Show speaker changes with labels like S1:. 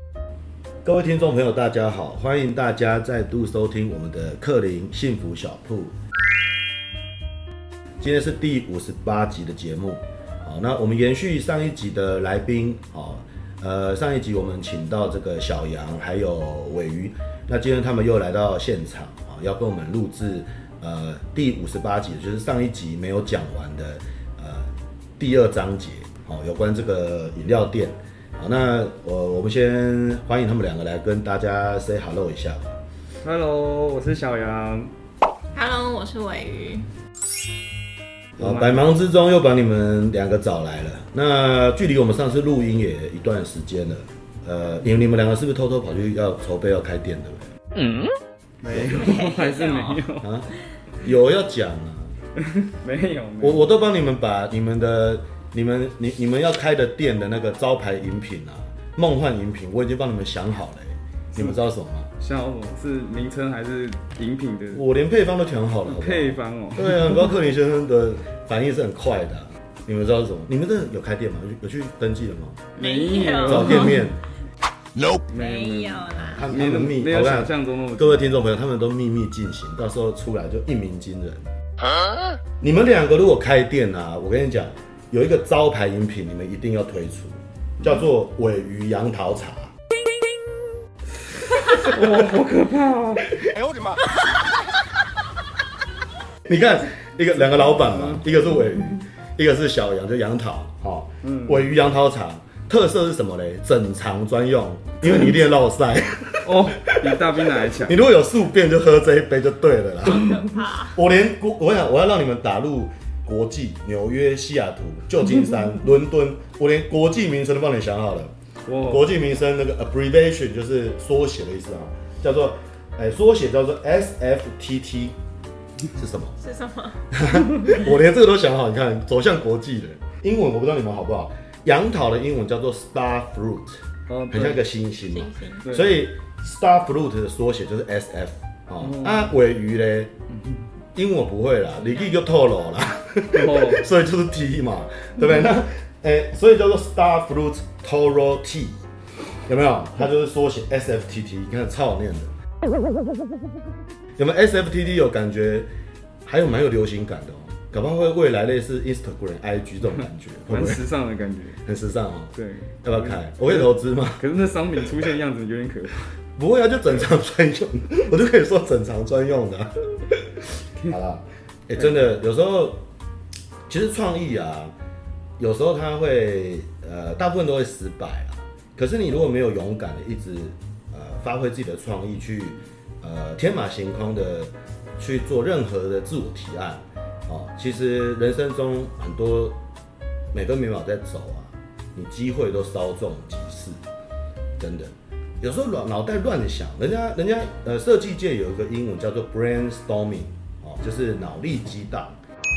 S1: 各位听众朋友，大家好，欢迎大家再度收听我们的克林幸福小铺。今天是第五十八集的节目，好，那我们延续上一集的来宾，好，呃，上一集我们请到这个小杨还有尾鱼，那今天他们又来到现场，啊，要跟我们录制呃第五十八集，就是上一集没有讲完的呃第二章节，好、有关这个饮料店。好，那我我们先欢迎他们两个来跟大家 say hello 一下吧。
S2: Hello，我是小杨。
S3: Hello，我是尾鱼。
S1: 好，百忙之中又把你们两个找来了。那距离我们上次录音也一段时间了，呃，你你们两个是不是偷偷跑去要筹备要开店，对不
S2: 没有，还是没有，
S1: 对？啊，有要讲啊，
S2: 没有。没
S1: 我
S2: 有
S1: 我都帮你们把你们的、你们、你你们要开的店的那个招牌饮品啊，梦幻饮品，我已经帮你们想好了欸、你们知道什么吗？
S2: 像我是名称还是饮品的
S1: 我连配方都调好了，好不好
S2: 配方哦、
S1: 对啊，高克林先生的反应是很快的啊、你们知道是什么？你们真的有开店吗？有有去登记了吗？
S3: 没有
S2: 呃
S1: 找店 面？
S2: 没有，
S3: 没有啦，
S1: 他
S2: 没
S1: 们
S2: 有，
S1: 秘，
S2: 没
S1: 我
S2: 有
S1: 跟你
S2: 想
S1: 讲
S2: 象中那么
S1: 各位听众朋友，他们都秘密进行，到时候出来就一鸣惊人。你们两个如果开店啊，我跟你讲，有一个招牌饮品，你们一定要推出，叫做尾鱼杨桃茶。哇，好可怕哦！哎呦我的妈！你看，一个两个老板嘛，一个是尾鱼，一个是小杨，就杨桃。好、哦，尾鱼杨桃茶特色是什么嘞？整肠专用，因为你一定落腮。
S2: 哦，比大兵奶还强
S1: 你。如果有宿便，就喝这一杯就对了啦。
S3: 可怕。
S1: 我连国，我想我要让你们打入国际，纽约、西雅图、旧金 山、伦敦，我连国际名称都帮你想好了。国
S2: 我
S1: 际名称那个 abbreviation 就是缩写的意思啊，叫做，哎、缩写叫做 SFTT 是什么？
S3: 是什么？
S1: 我连这个都想好，你看走向国际的英文，我不知道你们好不好。杨桃的英文叫做 star fruit，
S2: 哦，
S1: 很像一
S2: 对，
S1: 个星星嘛
S3: 星。星。
S2: 对
S1: 所以 Star Fruit 的缩写就是 SF 哦。
S2: 嗯
S1: 啊，尾鱼嘞，英文我不会啦，你可以就透露啦，
S2: 哦，
S1: 所以就是 T 嘛，对不对？那诶、所以叫做 Star Fruit Toro T，有没有？它就是缩写 SFTT，你看超好念的。有没有 SFTT 有感觉？还有蛮有流行感的哦，搞不好会未来类似 Instagram、IG 这种感觉，会
S2: 蛮
S1: 不会
S2: 时尚的感觉。
S1: 很时尚哦？
S2: 对，
S1: 要不要开？我会投资吗？
S2: 可是那商品出现的样子有点可怕。
S1: 不会啊，就整场专用，我就可以说整场专用的啊、好啦，哎、真的有时候，其实创意啊，有时候它会呃，大部分都会失败啊。可是你如果没有勇敢的一直呃发挥自己的创意去呃天马行空的去做任何的自我提案，哦，其实人生中很多每分每秒在走啊，你机会都稍纵即逝，真的。有时候脑脑袋乱想，人家人家呃设计界有一个英文叫做 brainstorming，哦，就是脑力激荡。